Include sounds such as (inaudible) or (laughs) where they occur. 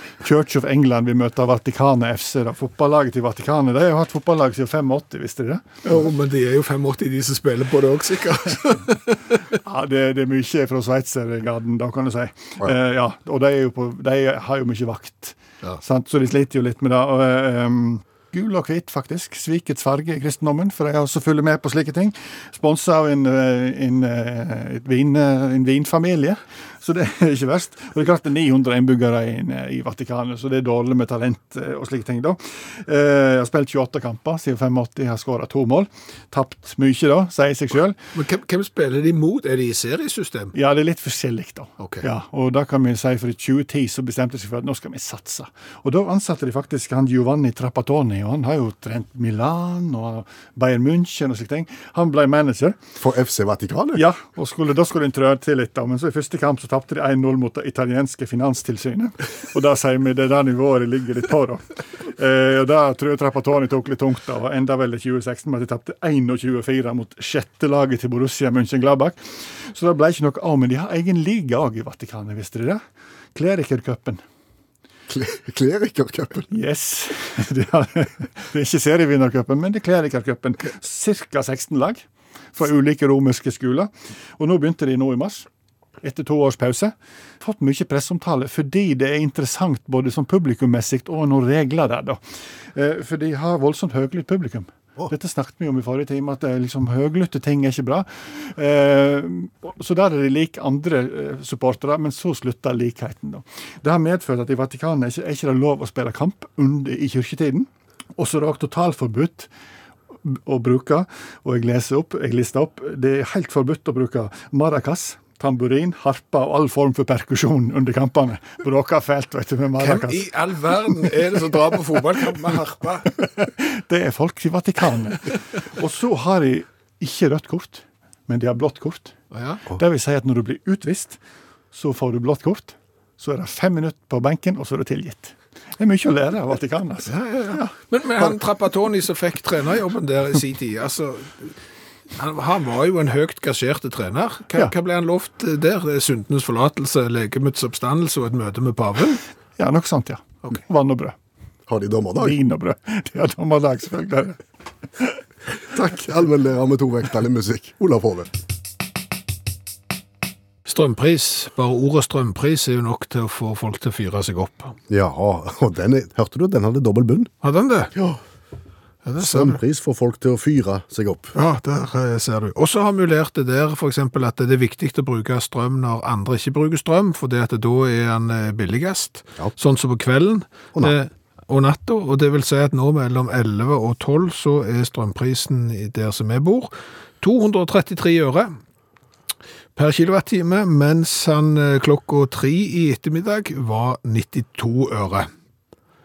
Church of England vil møte Vatikanet FC. da. Fotballaget til Vatikanet de har jo hatt fotballag siden 85, visste de det? Jo, men de er jo 85, de som spiller på det òg, sikkert. (laughs) Ja, det, det er mye fra Sveitsergarden, da, kan du si. Eh, ja, og de, på, de har jo mye vakt, Ja. sant? så de sliter jo litt med det. Og, Um, Gul og hvit, faktisk. Svikets farge i kristendommen, for de har også følger med på slike ting. Sponsa av en, en, en, eh, vin, eh, en vinfamilie, så det er ikke verst. Og det er klart det er 900 innbyggere i, i Vatikanet, så det er dårlig med talent eh, og slike ting. da. Eh, Jeg har spilt 28 kamper siden 85, har skåra to mål. Tapt mye, da, sier seg sjøl. Men hvem, hvem spiller de mot? Er de i seriesystem? Ja, det er litt forskjellig, da. Okay. Ja, og da kan vi si For i 2010 så bestemte de seg for at nå skal vi satse. Og da ansatte de faktisk han Giovanni Trappatoni, og han har jo trent Milan og Bayern München og slike ting. Han ble manager. For FC Vatikanet? Ja, og skulle, da skulle en trå til litt, da. Men så i første kamp så tapte de 1-0 mot det italienske finanstilsynet. Og da sier vi det er der nivået ligger litt på, da. Eh, og Det tror jeg Trappatoni tok litt tungt av, og enda vel i 2016 med at de tapte 21-4 mot sjette laget til Borussia München-Gladbach. Så det ble ikke noe av. Men de har egen liga òg i Vatikanet, visste de det? Klerikercupen. Kle- Klerikercupen. Yes. (laughs) Det er ikke serievinnercupen, men det er klerikercupen. Ca. 16 lag fra ulike romerske skoler. Og nå begynte de nå i mars. Etter to års pause. Fått mye presseomtale fordi det er interessant både som publikummessig og noen regler der. da. Eh, For de har voldsomt høylytt publikum. Dette snakket vi om i forrige time, at det er liksom høylytte ting er ikke bra. Eh, så der er de lik andre eh, supportere, men så slutter likheten. da. Det har medført at i Vatikanet er ikke, er ikke det lov å spille kamp under, i kirketiden. Og så er det også totalforbudt å bruke, og jeg leser opp, jeg lister opp, det er helt forbudt å bruke maracas, tamburin, harpa og all form for perkusjon under kampene. Bråker fælt, vet du, med Hvem i all verden er det som drar på fotballkamp med harpe? (laughs) Det er folk i Vatikanet. Og så har de ikke rødt kort, men de har blått kort. Ja. Det vil si at når du blir utvist, så får du blått kort. Så er det fem minutter på benken, og så er det tilgitt. Det er mye å lære av Vatikanet. Altså. Men, men han Trappatoni som fikk trenerjobben der i sin tid, altså han, han var jo en høyt gasjerte trener. Hva, Ja. hva ble han lovt der? Det er Syndenes forlatelse, legemets oppstandelse og et møte med paven? Ja, noe sånt, ja. Okay. Vann og brød. Har de dommerdag? Vin og brød. De har dommerdag, selvfølgelig. (laughs) Takk, allmennlærer med to vekttall i musikk. Olav Hove. Strømpris, bare ordet strømpris er jo nok til å få folk til å fyre seg opp. Ja, og den er, hørte du, den hadde dobbel bunn. Hadde den det? Ja. Ja. Strømpris får folk til å fyre seg opp. Ja, der eh, ser du. Og så har vi lært det der, eksempel, at det er viktig å bruke strøm når andre ikke bruker strøm, for det at da er den eh, billigst. Ja. Sånn som på kvelden. Og natt. eh, Og natta, og det vil si at nå mellom 11 og 12 så er strømprisen der som vi bor 233 øre per kilowattime, mens han klokka tre i ettermiddag var 92 øre.